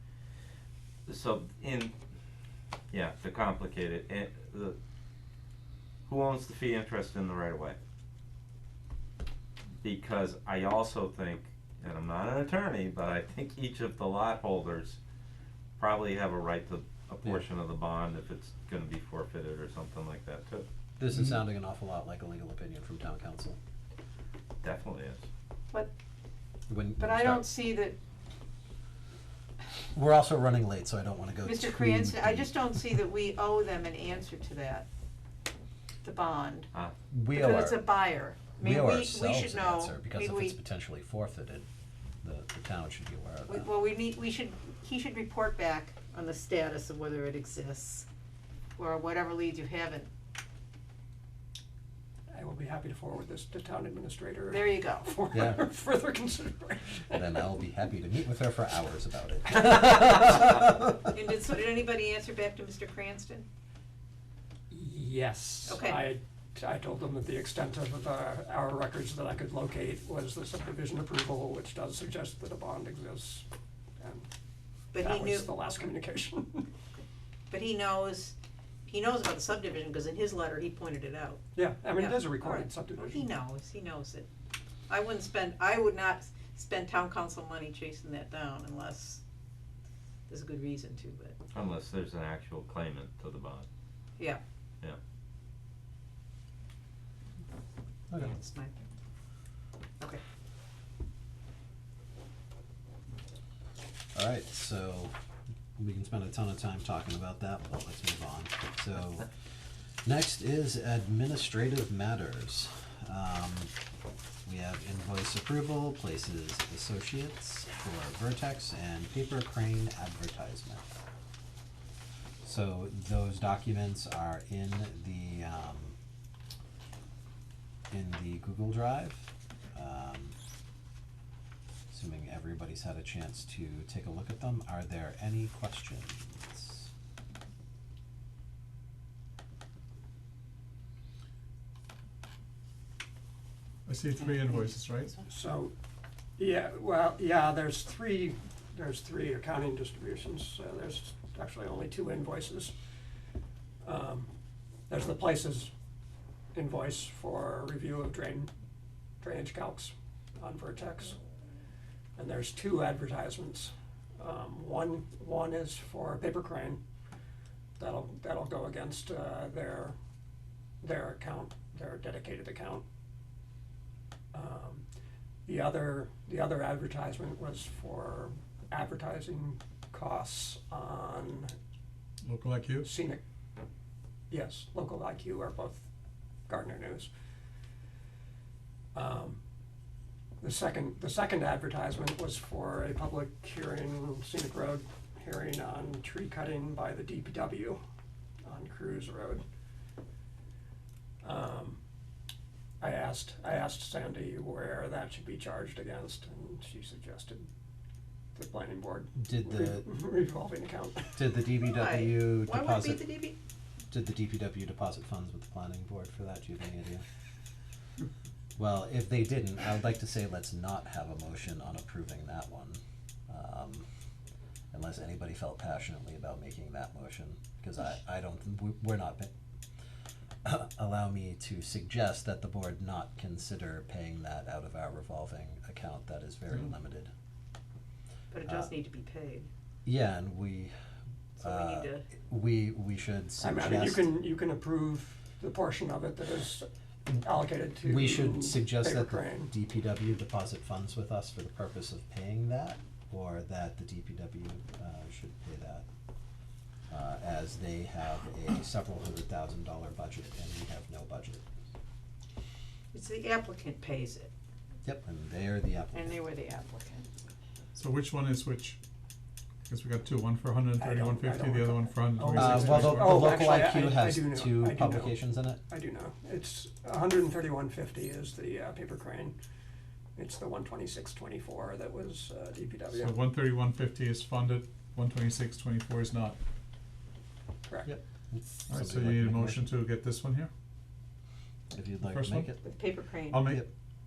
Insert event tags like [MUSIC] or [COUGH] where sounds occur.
So in, yeah, to complicate it, it, the, who owns the fee interest in the right of way? Because I also think, and I'm not an attorney, but I think each of the lot holders probably have a right to a portion of the bond if it's gonna be forfeited or something like that too. This is Mm-hmm. Mhm. sounding an awful lot like a legal opinion from town council. Definitely is. When, when But I you don't start- see that, We're also running late, so I don't wanna go too. Mr. Cranston, I deep. just don't see that we owe them an answer to that, the bond. We owe Because it's a our, buyer. I we mean, owe we, we ourselves should an know, answer, I because mean, if it's we, potentially forfeited, the, the town should be aware of we- that. well, we need, we should, he should report back on the status of whether it exists or whatever leads you haven't. I will be happy to forward this to town administrator There you go. [LAUGHS] for Yeah. further consideration. Then I'll be happy to meet with her for hours about it. [LAUGHS] [LAUGHS] And did, so did anybody answer back to Mr. Cranston? Yes, Okay. I, I told them that the extent of the, our records that I could locate was the subdivision approval, which does suggest that a bond exists. And But he that knew, was the last communication. [LAUGHS] but he knows, he knows about the subdivision, cause in his letter, he pointed it out. Yeah, I mean, it Yeah, is a recorded alright. Well, He subdivision. knows, he knows it. I wouldn't spend, I would not s- spend town council money chasing that down unless there's a good reason to, but. Unless there's an actual claimant to the bond. Okay. It's my, Alright, so we can spend a ton of time talking about that, but let's move on. So, next is administrative matters. Um, we have invoice approval, places associates for Vertex and Paper Crane advertisement. So those documents are in the, um, in the Google Drive. Um, Assuming everybody's had a chance to take a look at them, are there any questions? I see three invoices, right? So, yeah, well, yeah, there's three, there's three accounting distributions, so there's actually only two invoices. Um, There's the places invoice for review of drain, drainage calcs on Vertex. And there's two advertisements. Um, one, one is for Paper Crane. That'll, that'll go against, uh, their, their account, their dedicated account. Um, the other, the other advertisement was for advertising costs on Local IQ. scenic, yes, local IQ are both Gardner News. Um, the second, the second advertisement was for a public hearing, scenic road hearing on tree cutting by the DPW on Cruise Road. Um, I asked, I asked Sandy where that should be charged against, and she suggested the planning board Did the, [LAUGHS] revolving account. did the DBW why would it deposit, be the DB? did the DPW deposit funds with the planning board for that, do you have any idea? Well, if they didn't, I would like to say let's not have a motion on approving that one. Um, unless anybody felt passionately about making that motion, cause I, I don't, we, we're not pa- [COUGHS] allow me to suggest that the board not consider paying that out of our revolving account, that is very Mm-hmm. Mm. limited. But it does Uh, need to be paid, Yeah, and we, so we need Uh, to, we, we should I mean, I mean, you suggest, can, you can approve the portion of it that is allocated to. we should suggest Paper that the Crane. DPW deposit funds with us for the purpose of paying that, or that the DPW, uh, should pay that. Uh, as they have a several hundred thousand dollar budget and we have no budget. it's the applicant pays it, Yep, and they are the applicant. and they were the applicant. So which one is which? Because we got two, one for hundred and I don't- I thirty-one fifty, don't the other one for hundred and recall. Uh, twenty-six. well, the, the Oh, local actually, I- I- I IQ has do know. I two do know. publications in it, I do know, it's hundred and thirty-one fifty is the uh, Paper Crane, it's the one twenty-six twenty-four that was uh, So DPW, one thirty-one fifty is funded, one twenty-six twenty-four is not. correct? Yep. Alright, so Somebody you like to need a make a motion to get this one here? if you'd like First to one? make it. The paper crane. I'll make, Yep.